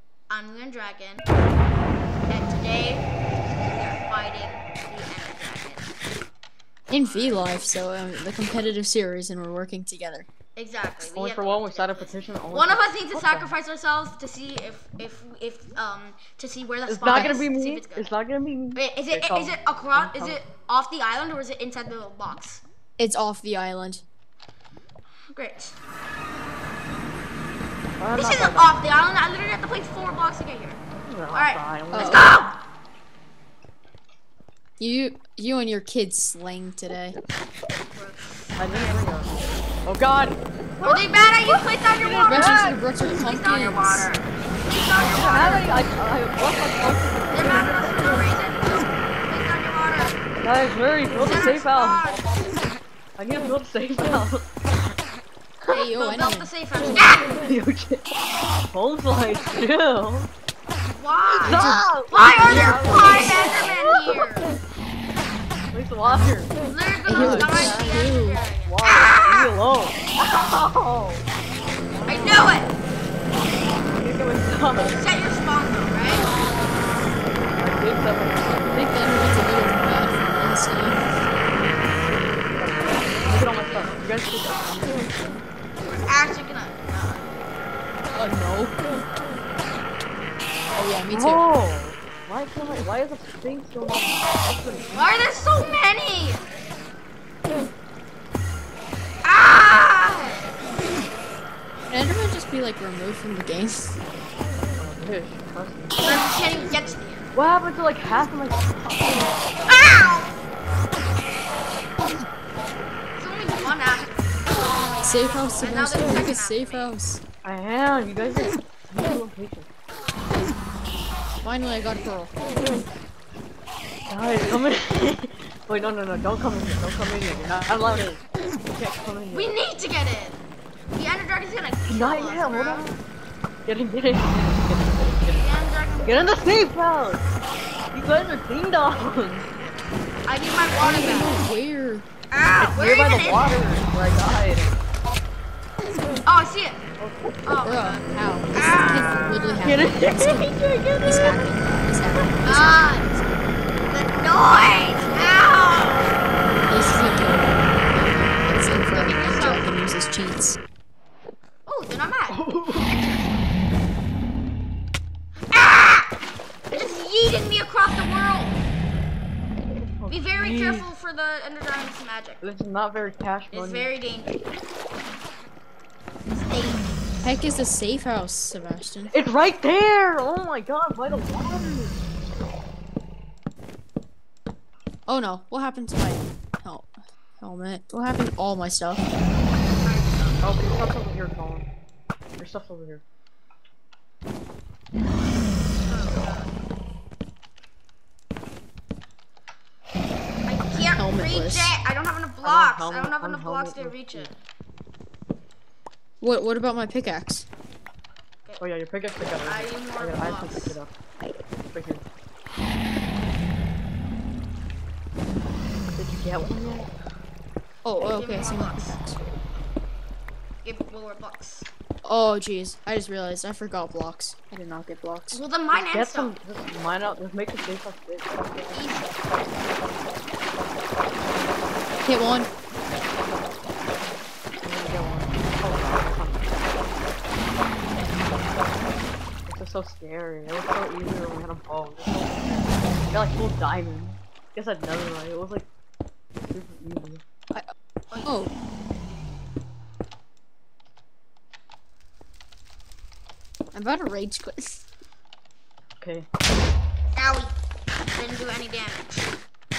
I'm Leon Dragon, and today we are fighting the Ender Dragon. in V-Life, so um, the competitive series, and we're working together. Exactly. we Only for one, we started a petition. Only One of us needs to sacrifice ourselves to see if if if um to see where the It's spot not gonna be to see if me. it's good. It's not gonna be me. Wait, is it Okay, is it come. across? Is it off the island or is it inside the box? It's off the island. Great. I'm This isn't dying. off the island. I literally have to play four blocks to get here. Alright, dying. let's Oh. go. You, you and your kids slang today. I didn't bring a. Oh God! Are they mad at you? Place down your water. Congratulations to the Brooks Place down your water. Place down your water. many? I, I lost my focus. They're mad at us for no reason. Place down your water. Guys, hurry! Build a safe our house. I need to build a safe house. Hey, yo, Build anyway. the safe house. Yo, shit. Home slide, chill. Why? Stop! Why are there five Endermen here? Waste the water. They're Ew, gonna die it's the true. Water. Ah! Leave me alone. Ow! I knew it. I need to get my. Set your spawn though, right? I did something. I think the Enderman's a little bad for this game. Look at all my stuff. You guys should that. We're actually gonna. Oh no. Oh yeah, me too. Oh! Why can't I? Why is the thing so not open? Why are there so many? Ah! Can Enderman just be like removed from the game? Oh, Fish. trust me. I can't even get to the end. What happened to like half of my Ow! Safe house, And now Sebastian. there's a a safe house. I am. You guys are. Finally, I got a pearl. Guys, come in. Wait, no, no, no. Don't come in here. Don't come in here. You're not allowed in. You can't come in here. We need to get in. The Ender Dragon's gonna kill Not us, yet. Hold on. Get in. Get in. Get in. Get in. The Ender Get in the safe house. You guys are ding dongs. I need my water back. Where? Ah, where Here by even the water it? where I died. Oh, I see it. Oh, how? This Ah. kid literally Get in. hacking. This Get He's in. hacking. He's hacking. He's The noise. Ow. This is a good. It's in for Look at him. yourself. I can use his cheats. Oh, then I'm mad. Ah! It just yeeted me across the world. Be very careful for the Ender Dragon's magic. This is not very cash It's very dangerous. Stay. Heck is the safe house, Sebastian. It's right there! Oh my god, by the water! Oh no, what happened to my hel- helmet? What happened to all my stuff? Oh, your stuff's over here, Colin. Your stuff's over here. I can't Helmetless. reach it. I don't have enough blocks. I don't, helmet- have I'm enough blocks to helmetless reach too. it. What What about my pickaxe? Oh yeah, your pickaxe I got. I need more I, got, I have to blocks. pick it up. Right here. Did you get one yet? Oh, Give oh, okay, me so more my blocks. pickaxe. Give more blocks. Oh jeez, I just realized I forgot blocks. I did not get blocks. Well, then mine Get and some, just mine out, just make the safe house big. Hit one. So scary. It was so easy when we had a ball. It was so scary. I got like full diamond. Guess I'd never right. It was like super easy. Oh, I'm about to rage quit. Okay. Owie. Didn't do any damage.